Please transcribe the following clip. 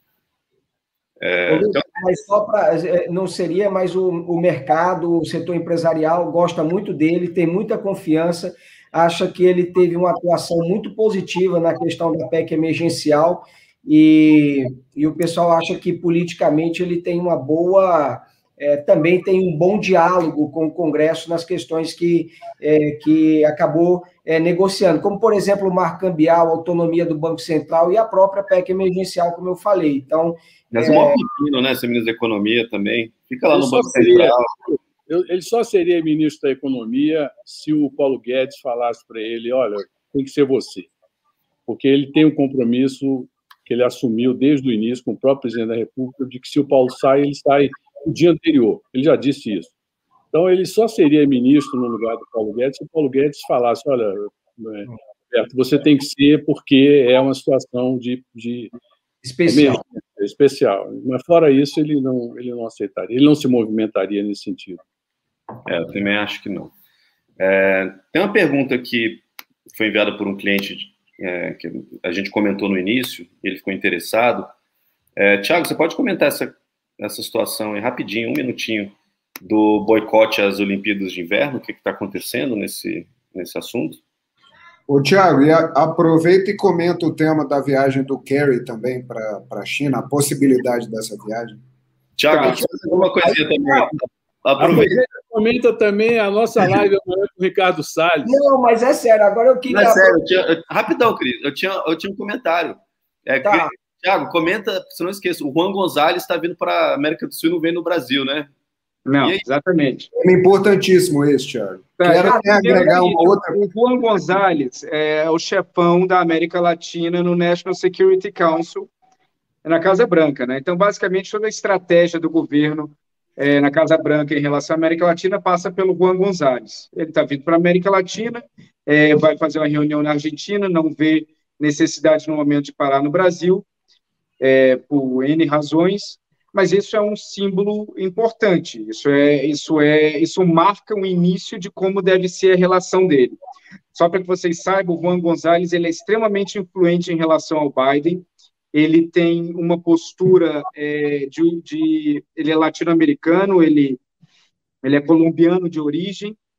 É, então... Mas só para. É, não seria, mas o, o mercado, o setor empresarial gosta muito dele, tem muita confiança, acha que ele teve uma atuação muito positiva na questão da PEC emergencial e, e o pessoal acha que politicamente ele tem uma boa é, também tem um bom diálogo com o Congresso nas questões que, é, que acabou é, negociando, como, por exemplo, o marco cambial, a autonomia do Banco Central e a própria PEC emergencial, como eu falei. Então. Mas é... o pepino, né? Ser ministro da Economia também. Fica lá ele no Banco seria, Central. ele só seria ministro da Economia se o Paulo Guedes falasse para ele: olha, tem que ser você. Porque ele tem um compromisso que ele assumiu desde o início com o próprio presidente da República de que se o Paulo sai, ele sai o dia anterior. Ele já disse isso. Então, ele só seria ministro no lugar do Paulo Guedes se o Paulo Guedes falasse: olha, é, Roberto, você tem que ser porque é uma situação de. de especial. especial. Mas, fora isso, ele não, ele não aceitaria, ele não se movimentaria nesse sentido. É, eu também acho que não. É, tem uma pergunta que foi enviada por um cliente é, que a gente comentou no início, ele ficou interessado. É, Tiago, você pode comentar essa nessa situação, aí, rapidinho, um minutinho, do boicote às Olimpíadas de Inverno, o que está acontecendo nesse, nesse assunto? Ô, Tiago, aproveita e comenta o tema da viagem do Kerry também para a China, a possibilidade dessa viagem. Tiago, uma coisinha também. Aproveita. Comenta também a nossa live amanhã com o Ricardo Salles. Não, mas é sério, agora eu queria. É sério, eu tinha, rapidão, Cris, eu tinha, eu tinha um comentário. É, tá. Tiago, comenta, se não esqueça, o Juan Gonzalez está vindo para a América do Sul e não vem no Brasil, né? Não, exatamente. É importantíssimo esse, Tiago. Tá, Quero até agregar uma outra. O Juan Gonzalez é o chefão da América Latina no National Security Council, na Casa Branca, né? Então, basicamente, toda a estratégia do governo é, na Casa Branca em relação à América Latina passa pelo Juan Gonzalez. Ele está vindo para a América Latina, é, vai fazer uma reunião na Argentina, não vê necessidade no momento de parar no Brasil, é, por N razões, mas isso é um símbolo importante. Isso é, isso é, isso marca o início de como deve ser a relação dele. Só para que vocês saibam, o Juan Gonzalez ele é extremamente influente em relação ao Biden. Ele tem uma postura é, de, de, ele é latino-americano, ele ele é colombiano de origem.